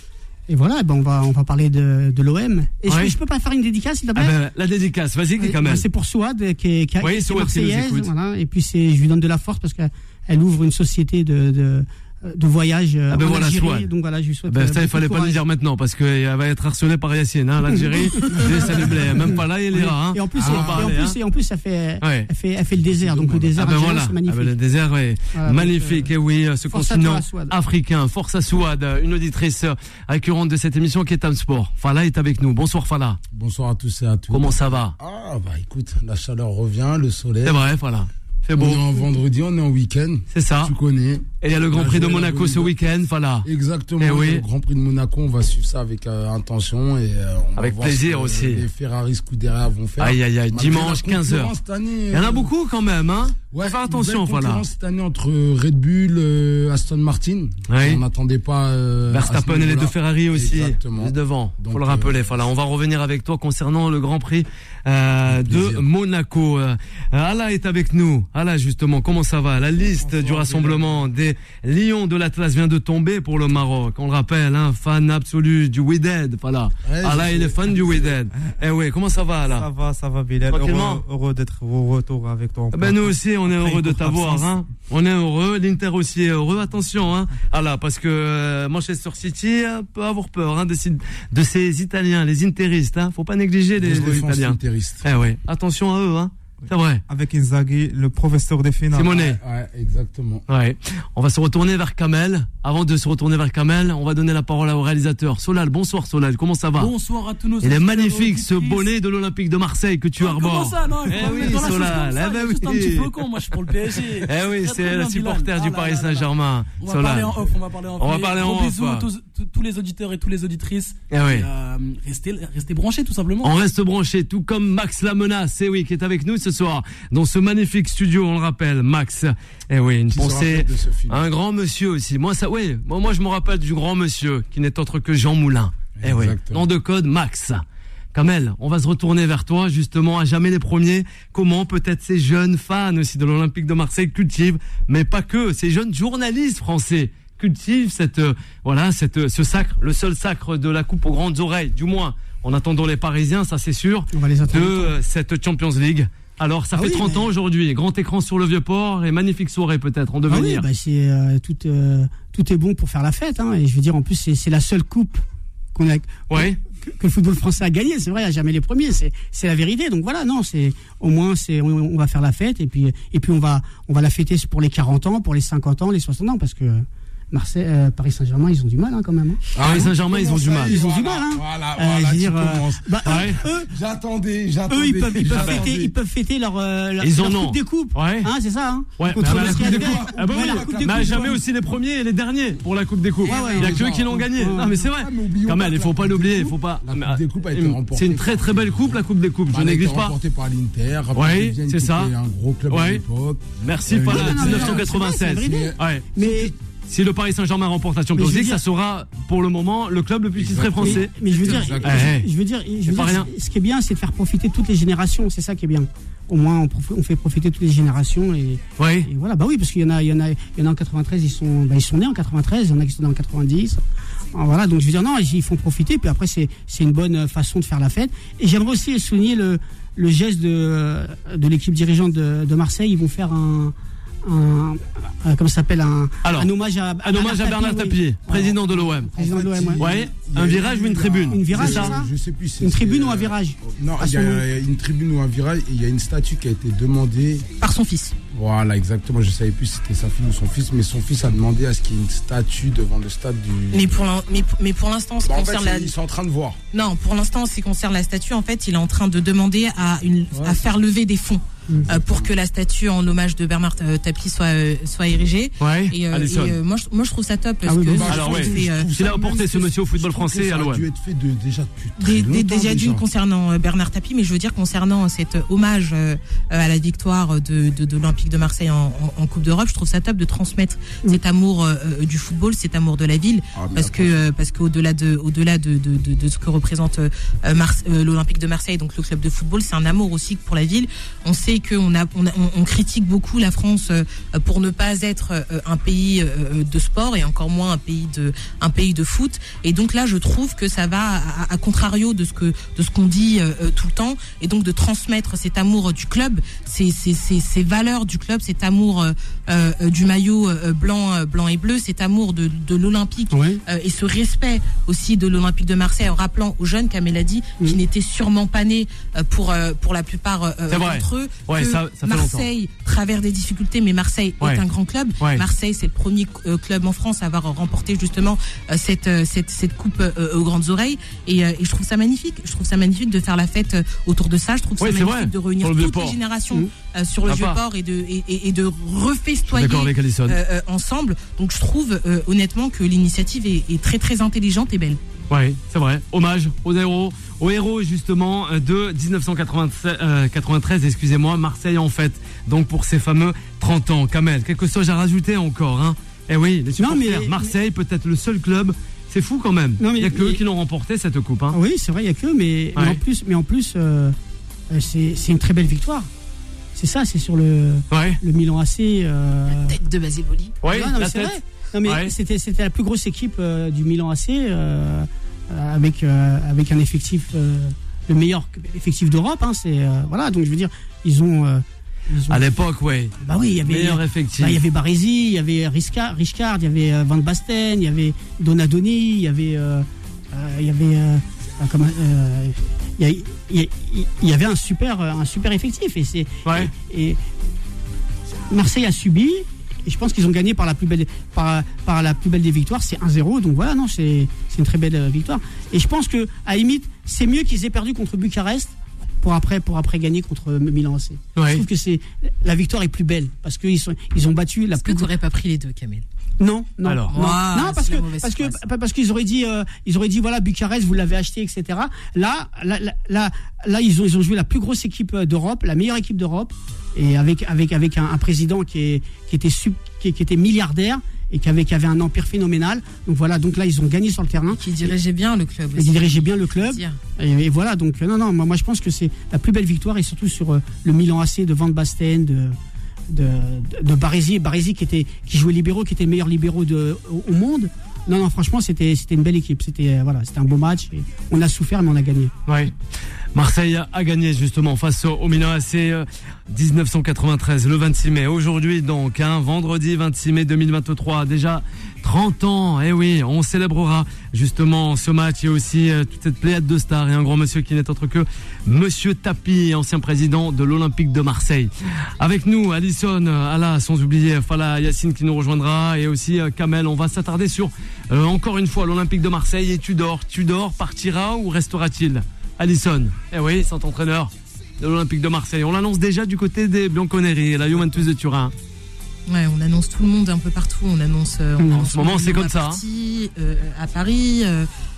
Et voilà, ben, on, va, on va parler de, de l'OM. Et je- Ouais. je, peux pas faire une dédicace, s'il te Ah plaît ben, la dédicace, vas-y Oui, Kamel. bah, C'est pour Souad, euh, qui est, qui a- Oui, qui est Souad qui nous marseillaise. écoute. voilà. Et puis, c'est- je lui donne de la force parce qu'elle ouvre une société de, de, de voyage euh, Ah ben en voilà, Algérie. Souad. Donc voilà, je lui souhaite. Ben, euh, ça, il beaucoup de fallait pas le courage. dire maintenant parce qu'elle va être harcelée par Yacine, hein, l'Algérie. Et ça lui plaît. Même pas là, il ira. Hein. Et en plus, On va et en parler, plus- hein. et en plus, ça fait, Ouais. elle fait, elle fait le désert. Donc le désert, Ah ben algérien, voilà, c'est Ah magnifique. ben le désert est Voilà, donc, magnifique. Et oui, euh, ce force à continent toi, Souad. africain. Force à Souad, euh, une auditrice euh, récurrente de cette émission qui est Tam Sport. Fala est avec nous. Bonsoir Fala. Bonsoir à tous et à toutes. Comment ça va Ah bah écoute, la chaleur revient, le soleil. C'est vrai, Fala. C'est On beau. Ah. est en vendredi, on est en week-end. C'est ça. Tu connais. Et il y a le Grand On a Prix de joué la Monaco ce Bundesliga. week-end, Fala. Exactement. Eh oui. Le Grand Prix de Monaco, on va suivre ça avec euh, intention et euh, on va Avec voir ce plaisir que aussi. Les Ferrari Scuderia vont faire. Aïe, aïe, aïe. Malgré Dimanche, la concurrence 15h. cette année, Il y en a euh, beaucoup quand même, hein Ouais, Faut faire une attention, belle Fala. concurrence cette année entre Red Bull, euh, Aston Martin. Oui. On n'attendait pas. euh, à ce Verstappen et les niveau-là. deux Ferrari aussi Exactement. juste devant. Faut Donc, le euh, rappeler. Voilà, on va revenir avec toi concernant le Grand Prix euh, de plaisir. Monaco. Euh, Ala est avec nous. Ala justement, comment ça va La liste du rassemblement des Lions de l'Atlas vient de tomber pour le Maroc. On le rappelle, hein, fan absolu du We Dead. Voilà. Ouais, Ala, je il est fan du We Dead. Eh oui, comment ça va Ça Ala va, ça va, Bilal. Tranquillement. Heureux, heureux d'être au retour avec toi. en Eh Ben nous aussi, on est Après heureux une de courte t'avoir. absence. Hein. On est heureux, l'Inter aussi est heureux. Attention, hein. Ah là, parce que euh, Manchester City euh, peut avoir peur hein, de, ces- de ces Italiens, les Interistes. Hein. Faut pas négliger les, Grosse les défense Italiens. interiste. Eh oui, attention à eux. Hein. C'est vrai. Avec Inzaghi, le professeur des finales. Simonet. Ouais, exactement. Ouais. On va se retourner vers Kamel. Avant de se retourner vers Kamel, on va donner la parole au réalisateur Solal. Bonsoir Solal, comment ça va Bonsoir à tous nos Il est auditeurs, magnifique ce auditrices. bonnet de l'Olympique de Marseille que tu Ah, arbores. Comment ça, non je Eh peux pas me oui, mettre dans la sauce Solal, comme ça, eh ben je suis juste un oui. petit flocon, moi je suis pour le PSG. Eh Très, oui, très c'est bien, le Bilal. supporter Ah du là Paris là là là. Saint-Germain. On va Solal. parler en off, on va parler en On va privé. parler en Gros off, bisous ouais. à tous, tous- tous les auditeurs et toutes les auditrices. Eh oui. Et, euh, restez, restez branchés tout simplement. On reste branché, tout comme Max Lamena, c'est oui, qui est avec nous ce soir dans ce magnifique studio, on le rappelle, Max. Eh oui, une Qui se pensée rappelle de ce film. à un grand monsieur aussi. Moi, ça, oui, moi, moi, je me rappelle du grand monsieur qui n'est autre que Jean Moulin. Eh oui, Exactement. nom de code Max. Kamel, on va se retourner vers toi, justement, à jamais les premiers. Comment peut-être ces jeunes fans aussi de l'Olympique de Marseille cultivent, mais pas que, ces jeunes journalistes français cultivent cette, euh, voilà, cette, euh, ce sacre, le seul sacre de la coupe aux grandes oreilles, du moins. en attendant les Parisiens, ça c'est sûr, On va les de attendre. euh, cette Champions League. Alors, ça Ah fait oui, 30 mais- ans aujourd'hui. Grand écran sur le Vieux-Port et magnifique soirée peut-être en devenir. Ah oui, bah, c'est, euh, tout, euh, tout est bon pour faire la fête. hein. Et je veux dire, en plus, c'est c'est la seule coupe qu'on a, Ouais. que, que le football français a gagnée. C'est vrai, il n'y a jamais les premiers. C'est c'est la vérité. Donc voilà, non, c'est au moins, c'est on, on va faire la fête et puis et puis on va on va la fêter pour les 40 ans, pour les 50 ans, les 60 ans, parce que Marseille, euh, Paris Saint-Germain, ils ont du mal hein, quand même. hein. Ah, Paris Saint-Germain, ils ont du mal. Ils ont du Voilà, mal. Hein. Voilà, Euh, voilà, je veux tu dire, euh, commences. bah, eux- Ouais. eux, J'attendais, j'attendais. eux, ils peuvent, ils peuvent j'attendais. fêter, ils peuvent fêter leur, euh, leur, Ils en leur ont. coupe des coupes. Ouais. Hein, c'est ça. Hein. Ouais, Contre mais à la le Coupe des Real. Coupes. Ah bah Ouais, oui, la Coupe des mais à Coupes. hein. jamais aussi les premiers et les derniers pour la Coupe des Coupes. Ouais, ouais, il n'y a ouais, que eux qui l'ont gagné. Non, mais c'est vrai. mais oublions Quand pas même, que il faut la pas Coupe l'oublier. des il faut Coupes- pas. la mais, Coupe des ah, Coupes a été remportée C'est une par- très très belle coupe, la Coupe des Coupes. Je Elle a été néglige pas. remportée par l'Inter. Ouais, Vienne, c'est qui ça. était Un gros club Ouais. à l'époque. Merci, Euh, Fana, non, non, non, c'est 1996. vrai, c'est Ouais. Mais Si le Paris Saint-Germain remporte la Champions Mais je veux League, dire- ça sera pour le moment le club le plus titré Exactement. français. Mais, mais je veux dire, Exactement. Ouais. je, je veux dire, je veux dire, pas rien. ce- ce qui est bien, c'est de faire profiter toutes les générations. C'est ça qui est bien. Au moins, on, profi- on fait profiter toutes les générations et, Oui. et voilà. Bah oui, parce qu'il y en a, il y en a, il y en a en 93. Ils sont, bah, ils sont nés en 93. Il y en a qui sont nés en 90. Ah, Voilà. Donc je veux dire, non, ils font profiter. Puis après, c'est, c'est une bonne façon de faire la fête. Et j'aimerais aussi souligner le, le geste de, de l'équipe dirigeante de, de Marseille. Ils vont faire un, un, un- comment ça s'appelle un, Alors, un hommage à, Un hommage à Bernard oui. Tapier, président de l'OM. Président de l'OM, ouais. Ouais, Il y a un eu virage ou une un- tribune Une virage, C'est c'est ça Je sais plus. c'est- Une tribune c'est, ou un euh, virage Non, À il y son nom. a une tribune ou un virage. et Il y a une statue qui a été demandée. Par son fils. Voilà, exactement. Je savais plus si c'était sa fille ou son fils, mais son fils a demandé à ce qu'il y ait une statue devant le stade du. Mais pour l'in- mais pour- mais pour l'instant, ce qui Bah, en fait, concerne c'est- la. ils sont en train de voir. Non, pour l'instant, en ce qui concerne la statue, en fait, il est en train de demander à, une, à faire lever des fonds euh, pour que la statue en hommage de Bernard euh, Tapie soit, euh, soit érigée. Ouais, Et, euh, Allison. et, euh, moi, je, moi, je trouve ça top parce Ah oui, que bon, je bah, trouve alors, que ouais. c'est, euh, Qu'il a apporté ce monsieur au football français à Ça a dû l'OM. être fait de, déjà depuis très des, des, longtemps, déjà d'une déjà. concernant euh, Bernard Tapie, mais je veux dire concernant cet euh, hommage euh, euh, à la victoire de, de, de l'Olympique de Marseille en, en- en Coupe d'Europe, je trouve ça top de transmettre cet amour euh, euh, du football, cet amour de la ville, Ah, mais parce que euh, parce qu'au-delà de au-delà de, de, de, de ce que représente euh, euh, Marse- euh, l'Olympique de Marseille, donc le club de football, c'est un amour aussi pour la ville. On sait qu'on a on, a- on- on critique beaucoup la France euh, pour ne pas être euh, un pays euh, de sport et encore moins un pays de un pays de foot. Et donc là, je trouve que ça va à, à contrario de ce que de ce qu'on dit euh, euh, tout le temps. Et donc de transmettre cet amour du club, ces ces ces, ces valeurs du club, cet amour euh, euh, du maillot euh, blanc euh, blanc et bleu, cet amour de de l'Olympique Ouais. euh, et ce respect aussi de l'Olympique de Marseille en rappelant aux jeunes, comme elle a dit, qui n'étaient sûrement pas nés euh, pour, euh, pour la plupart euh, C'est vrai. d'entre eux. Ouais, que ça- ça fait Marseille travers des difficultés, mais Marseille Ouais. est un grand club. Ouais. Marseille, c'est le premier euh, club en France à avoir remporté justement euh, cette, euh, cette, cette coupe euh, aux grandes oreilles. Et, euh, et je trouve ça magnifique. Je trouve ça magnifique de faire la fête euh, autour de ça. Je trouve Ouais, c'est ça magnifique vrai. de réunir Sur le Mmh. toutes Vieux-Port. les générations euh, sur le Sympa. vieux port et de, et, et- et de refestoyer D'accord avec Allison. euh, euh, ensemble. Donc je trouve euh, honnêtement que l'initiative est, est très très intelligente et belle. Oui, c'est vrai. Hommage aux héros, aux héros justement euh, de 1993, euh, 93, excusez-moi, Marseille en fête. Donc pour ces fameux 30 ans, Kamel, quelque chose à rajouter encore hein Eh oui, les Non, supporters, mais- Marseille peut-être le seul club, c'est fou quand même. Non, mais- il y a que eux mais- qui l'ont remporté cette coupe hein. Ah Oui, c'est vrai, il n'y a que, mais, mais Ouais. en plus, mais en plus euh, euh, c'est c'est une très belle victoire. C'est ça, c'est sur le, Ouais. le Milan AC. euh, Ah, Tête de Baseboli. Ouais, non, non, mais la c'est tête. vrai. Non, mais Ouais. c'était c'était la plus grosse équipe euh, du Milan AC euh, euh, avec, euh, avec un effectif, euh, le meilleur effectif d'Europe. hein, c'est, euh, voilà, donc je veux dire, ils ont. euh, ils ont- À l'époque, ouais. bah oui, il y avait. Ah, Meilleur effectif. bah, il y avait Baresi, il y avait Risca- Richcard, il y avait euh, Van Basten, il y avait Donadoni, il y avait. euh, euh, il y avait. euh, euh, comment, euh, il y a- il y a- il y avait un super, euh, un super effectif. Et, c'est, Ouais. et, et Marseille a subi. Et je pense qu'ils ont gagné par la plus belle, par, par la plus belle des victoires. C'est 1-0. Donc voilà, non, c'est, c'est une très belle euh, victoire. Et je pense que, à la limite, c'est mieux qu'ils aient perdu contre Bucarest pour après, pour après gagner contre euh, Milan AC. Ouais. Je trouve que c'est la victoire est plus belle parce qu'ils sont ils ont battu la Est-ce que plus tu n'aurais pas pris les deux, Kamel non non Alors. non, Ouah, Non, c'est parce la que mauvaise parce que phrase. pa- parce qu'ils auraient dit euh, ils auraient dit voilà Bucarest vous l'avez acheté etc là là là là, là, ils ont ils ont joué la plus grosse équipe euh, d'Europe la meilleure équipe d'Europe et avec avec avec un, un président qui est qui était sub, qui, qui était milliardaire et qui avait qui avait un empire phénoménal donc voilà donc là ils ont gagné sur le terrain Qui dirigeait bien le club et aussi. ils dirigeaient bien le club Dire. et, et voilà, donc euh, non, non, moi, moi, je pense que c'est la plus belle victoire et surtout sur euh, le Milan AC de Van Basten, de, de, de, de Baresi, Baresi qui, était, qui jouait libéraux, qui était le meilleur libéraux de, au, au monde. Non, non, franchement, c'était c'était une belle équipe. C'était euh, voilà, c'était un beau match. Et on a souffert, mais on a gagné. Oui. Marseille a gagné justement face au- au Milan AC euh, 1993 le 26 mai. Aujourd'hui donc, hein, vendredi 26 mai 2023, déjà 30 ans. Et oui, on célébrera justement ce match et aussi euh, toute cette pléiade de stars et un grand monsieur qui n'est autre que Monsieur Tapi, ancien président de l'Olympique de Marseille. Avec nous, Alison, euh, Ala, sans oublier Fala Yacine qui nous rejoindra et aussi euh, Kamel. On va s'attarder sur euh, encore une fois l'Olympique de Marseille et Tudor. Tudor partira ou restera-t-il Allison, eh oui, c'est entraîneur de l'Olympique de Marseille. On l'annonce déjà du côté des Bianconeri et la Juventus de Turin. Ouais, on annonce tout le monde un peu partout. On annonce. euh, on En annonce ce moment, c'est Mourinho comme à ça, hein. Paris, euh, à Paris, euh,